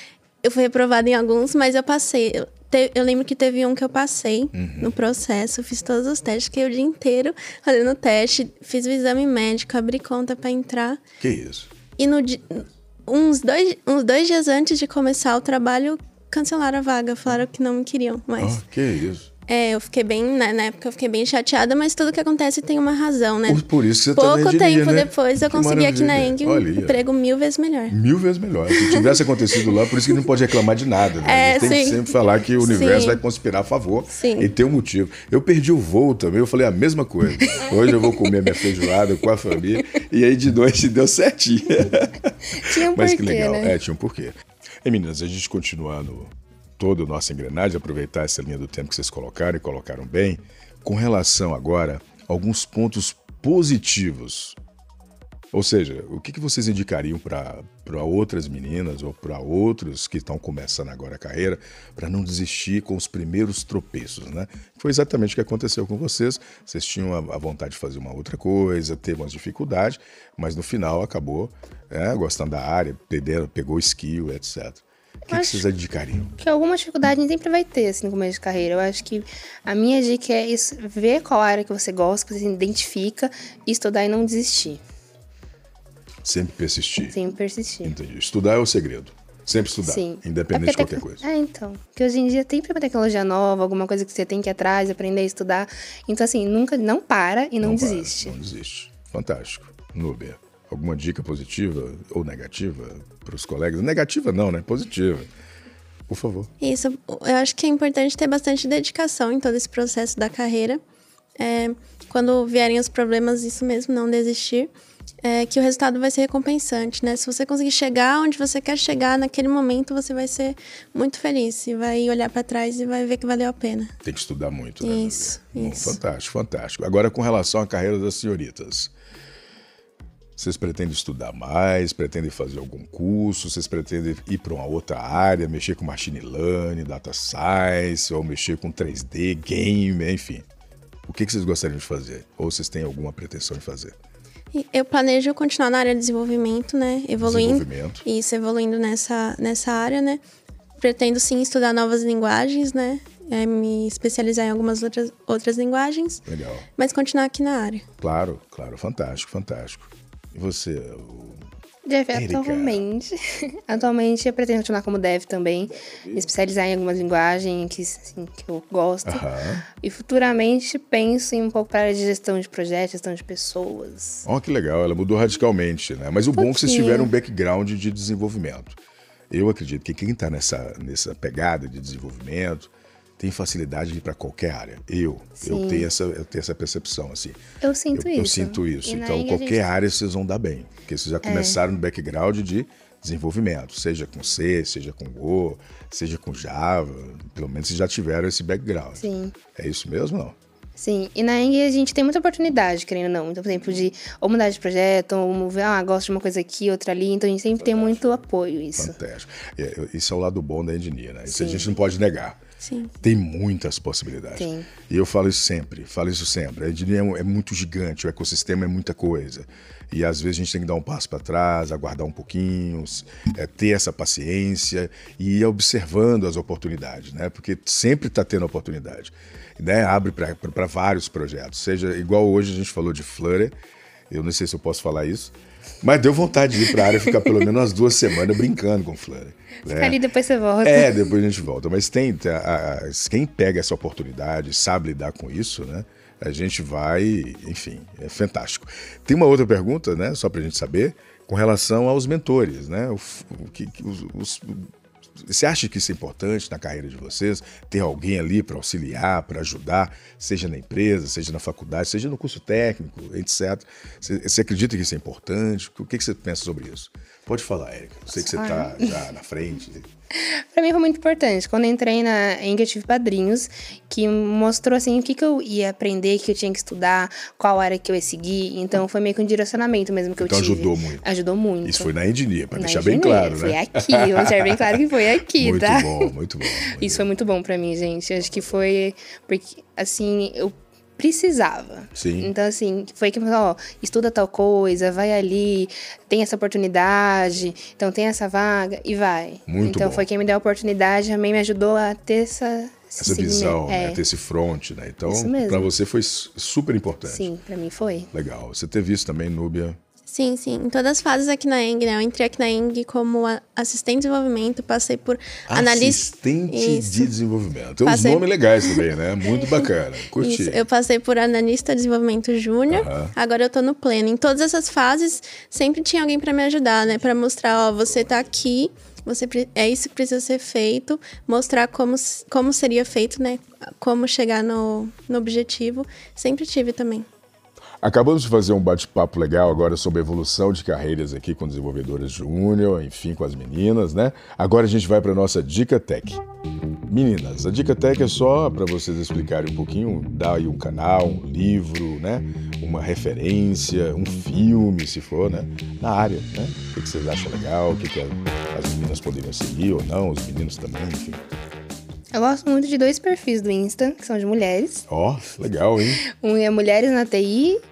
eu fui reprovada em alguns, mas eu passei. Eu, te- eu lembro que teve um que eu passei no processo, fiz todos os testes, fiquei o dia inteiro fazendo teste, fiz o exame médico, abri conta pra entrar. Que isso? E no di- uns, dois, uns dois dias antes de começar o trabalho, cancelaram a vaga, falaram que não me queriam mais. Ah, que isso? É, eu fiquei bem, né, na época eu fiquei bem chateada, mas tudo que acontece tem uma razão, né? Por, por isso que você também Pouco diria, tempo né? depois eu Que consegui aqui na maravilha. Eng Olha um aí, ó. emprego mil vezes melhor. Mil vezes melhor. Se tivesse acontecido lá, por isso que não pode reclamar de nada. Né? É, a gente tem que sim. sempre falar que o universo Sim. vai conspirar a favor Sim. e ter um motivo. Eu perdi o voo também, eu falei a mesma coisa. Hoje eu vou comer minha feijoada com a família. E aí de noite deu certinho. Tinha um Mas que porquê, legal. né? É, tinha um porquê. E meninas, a gente continuando toda a nossa engrenagem, aproveitar essa linha do tempo que vocês colocaram e colocaram bem, com relação agora a alguns pontos positivos. Ou seja, o que, que vocês indicariam para outras meninas ou para outros que estão começando agora a carreira para não desistir com os primeiros tropeços, né? Foi exatamente o que aconteceu com vocês. Vocês tinham a, a vontade de fazer uma outra coisa, teve umas dificuldades, mas no final acabou né, gostando da área, pegou, pegou skill, etc. O que, que Acho- vocês indicariam? que alguma dificuldade sempre vai ter assim, no começo de carreira. Eu acho que a minha dica é isso, ver qual área que você gosta, que você se identifica, estudar e não desistir. Sempre persistir. Sempre persistir. Entendi. Estudar é o segredo. Sempre estudar, Sim. independente É de qualquer porque tec- coisa. É, então. Porque hoje em dia tem uma tecnologia nova, alguma coisa que você tem que ir atrás, aprender a estudar. Então, assim, nunca não para e não, Não para, desiste. Então não desiste. Fantástico. Núbia, alguma dica positiva ou negativa para os colegas? Negativa não, né? Positiva. Por favor. Isso, eu acho que é importante ter bastante dedicação em todo esse processo da carreira. É, quando vierem os problemas, isso mesmo, não desistir. É, que o resultado vai ser recompensante, né? Se você conseguir chegar onde você quer chegar naquele momento, você vai ser muito feliz e vai olhar pra trás e vai ver que valeu a pena. Tem que estudar muito, né? Núbia? Isso, Bom, isso. Fantástico, fantástico. Agora, com relação à carreira das senhoritas. Vocês pretendem estudar mais? Pretendem fazer algum curso? Vocês pretendem ir para uma outra área, mexer com machine learning, data science, ou mexer com 3D, game, enfim? O que que vocês gostariam de fazer? Ou vocês têm alguma pretensão de fazer? E Eu planejo continuar na área de desenvolvimento, né? Evoluindo. Desenvolvimento. Isso, evoluindo nessa, nessa área, né? Pretendo sim estudar novas linguagens, né? É, me especializar em algumas outras, outras linguagens, Legal. mas continuar aqui na área. Claro, claro, fantástico, fantástico. E você, o- Jeff, Érica. atualmente. atualmente eu pretendo continuar como dev também, me especializar em alguma linguagem que, assim, que eu gosto. Aham. E futuramente penso em um pouco para a área de gestão de projetos, gestão de pessoas. Ó, que legal, ela mudou radicalmente, né? Mas o bom é que vocês pouquinho. tiveram um background de desenvolvimento. Eu acredito que quem está nessa, nessa pegada de desenvolvimento tem facilidade de ir para qualquer área. Eu, eu Sim. tenho, essa, eu tenho essa percepção, assim. Eu sinto eu, isso. né? eu sinto isso. E na Então, Eng a É. qualquer área vocês vão dar bem. Porque vocês já começaram no background de desenvolvimento, seja com C, seja com Go, seja com Java. Pelo menos vocês já tiveram esse background. Sim. É isso mesmo ou não? Sim, e na Eng a gente tem muita oportunidade, querendo ou não. Então, por exemplo, de ou mudar de projeto, ou mover, ah, gosto de uma coisa aqui, outra ali. Então, a gente sempre tem muito apoio isso. Fantástico. É, isso é o lado bom da engenharia, né? Isso a Sim. gente não pode negar. Sim. Tem muitas possibilidades. Tem. E eu falo isso sempre, falo isso sempre. A engenharia é mu- é muito gigante, o ecossistema é muita coisa. E às vezes a gente tem que dar um passo para trás, aguardar um pouquinho, s- é, ter essa paciência e ir observando as oportunidades, né? Porque sempre está tendo oportunidade. Né? Abre para vários projetos, seja igual hoje a gente falou de Flutter, eu não sei se eu posso falar isso, Mas deu vontade de ir para a área e ficar pelo menos umas duas semanas brincando com né? o Flurry. Fica ali depois você volta. É, depois a gente volta. Mas tem a- a- quem pega essa oportunidade, sabe lidar com isso, né? A gente vai, enfim, é fantástico. Tem uma outra pergunta, né? Só para a gente saber, com relação aos mentores, né? O, f- o que, que os- os- você acha que isso é importante na carreira de vocês? Ter alguém ali para auxiliar, para ajudar, seja na empresa, seja na faculdade, seja no curso técnico, etc. Você, você acredita que isso é importante? O que, que você pensa sobre isso? Pode falar, Érica. Eu sei que você está já na frente. Pra mim foi muito importante. Quando eu entrei na Enga, eu tive padrinhos que mostrou assim o que, que eu ia aprender, o que eu tinha que estudar, qual área que eu ia seguir. Então foi meio que um direcionamento mesmo que Então eu tive. ajudou muito. Ajudou muito. Isso foi na engenharia, para Na deixar bem engenharia. claro, Foi né? aqui, vamos deixar bem claro que foi aqui, Muito tá? bom, muito bom. muito Isso foi muito bom pra mim, gente. Acho que foi porque, assim, eu precisava. Sim. Então, assim, foi que me falou, ó, estuda tal coisa, vai ali, tem essa oportunidade, então tem essa vaga e vai. Muito então bom. foi quem me deu a oportunidade, também me ajudou a ter essa É, Essa visão, né? ter esse front, né? Então, Isso mesmo. para você foi su- super importante. Sim, pra mim foi. Legal. Você teve isso também, Núbia? Sim, sim. Em todas as fases aqui na Eng, né? Eu entrei aqui na Eng como a- assistente de desenvolvimento, passei por analista. Assistente Isso. de desenvolvimento. Tem Passei- uns nomes legais também, né? Muito bacana. Curti. Isso, eu passei por analista de desenvolvimento júnior, Aham. agora eu tô no pleno. Em todas essas fases, sempre tinha alguém pra me ajudar, né? Pra mostrar, ó, você tá aqui, você pre- é isso que precisa ser feito, mostrar como, s- como seria feito, né? Como chegar no, no objetivo. Sempre tive também. Acabamos de fazer um bate-papo legal agora sobre a evolução de carreiras aqui com desenvolvedoras júnior, enfim, com as meninas, né? Agora a gente vai para nossa Dica Tech. Meninas, a Dica Tech é só para vocês explicarem um pouquinho, dar aí um canal, um livro, né? Uma referência, um filme, se for, né? Na área, né? O que que vocês acham legal, o que, que as meninas poderiam seguir ou não, os meninos também, enfim. Eu gosto muito de dois perfis do Insta, que são de mulheres. Ó, legal, hein? Um é Mulheres na TI,